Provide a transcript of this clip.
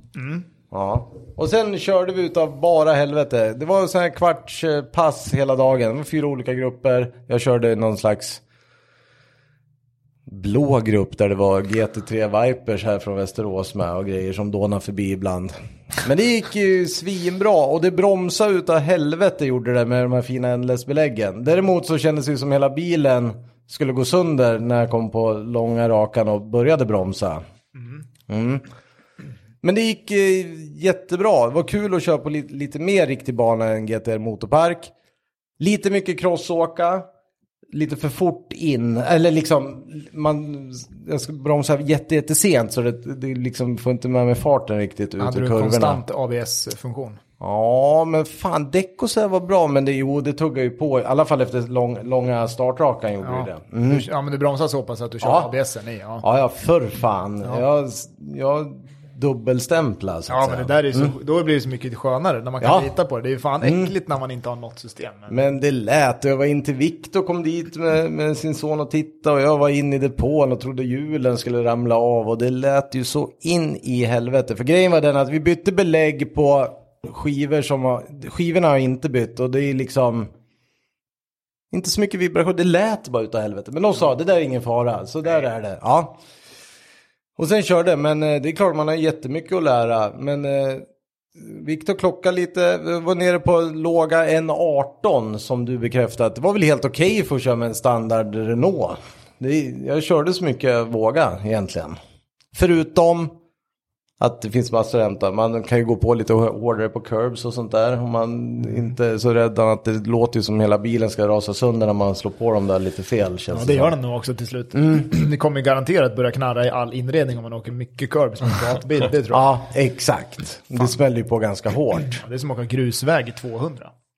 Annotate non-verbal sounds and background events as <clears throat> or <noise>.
Mm. Ja. Och sen körde vi utav bara helvete. Det var så här kvarts eh, pass hela dagen. Det var fyra olika grupper. Jag körde någon slags blå grupp där det var GT3 Vipers här från Västerås med och grejer som dånade förbi ibland. Men det gick ju svinbra och det bromsade utav helvete gjorde det med de här fina endless-beläggen. Däremot så kändes det ju som hela bilen skulle gå sönder när jag kom på långa rakan och började bromsa. Mm. Men det gick eh, jättebra. Det var kul att köra på lite, lite mer riktig bana än GTR Motorpark. Lite mycket crossåka. Lite för fort in. Eller liksom, man, jag ska bromsa jätte, jättesent så det, det liksom får inte med mig farten riktigt ut Hade ur du kurvorna. konstant ABS-funktion? Ja, men fan däck och så här var bra. Men det, jo, det tuggar ju på. I alla fall efter lång, långa startrakan gjorde Ja. ju det. Du, ja, men du bromsar så pass att du kör Ja. ABSen i. Ja. Ja, ja, för fan. Jag, jag dubbelstämplar så att Ja, men säga. det där är så, Mm. då blir det så mycket skönare när man kan Ja. lita på det. Det är ju fan äckligt när man inte har något system. Men, Men det lät, jag var in till Viktor kom dit med, med sin son och tittade och jag var in i depån och trodde hjulen skulle ramla av och det lät ju så in i helvete. För grejen var den att vi bytte belägg på skivor som har, skivorna har jag inte bytt och det är liksom inte så mycket vibration, det lät bara utav helvete. Men de sa det där är ingen fara, så där är det. Ja. Och sen körde, men eh, det är klart man har jättemycket att lära. Men eh, Viktor klockade lite, Vi var nere på låga 1.18 som du bekräftat. Det var väl helt okej för att köra med en standard Renault. Det, är- jag körde så mycket jag vågade egentligen. Förutom att det finns massor att hämta. Man kan ju gå på lite hårdare på curbs och sånt där. Om man inte är så rädd att det låter ju som hela bilen ska rasa sönder när man slår på dem där lite fel. Känns ja, det gör som. den nog också till slut. <clears throat> Det kommer ju garanterat börja knarra i all inredning om man åker mycket curb som en gatbil. Det tror jag. Ja, exakt. Det smäller ju på ganska hårt. Det är som att åka grusväg i 200.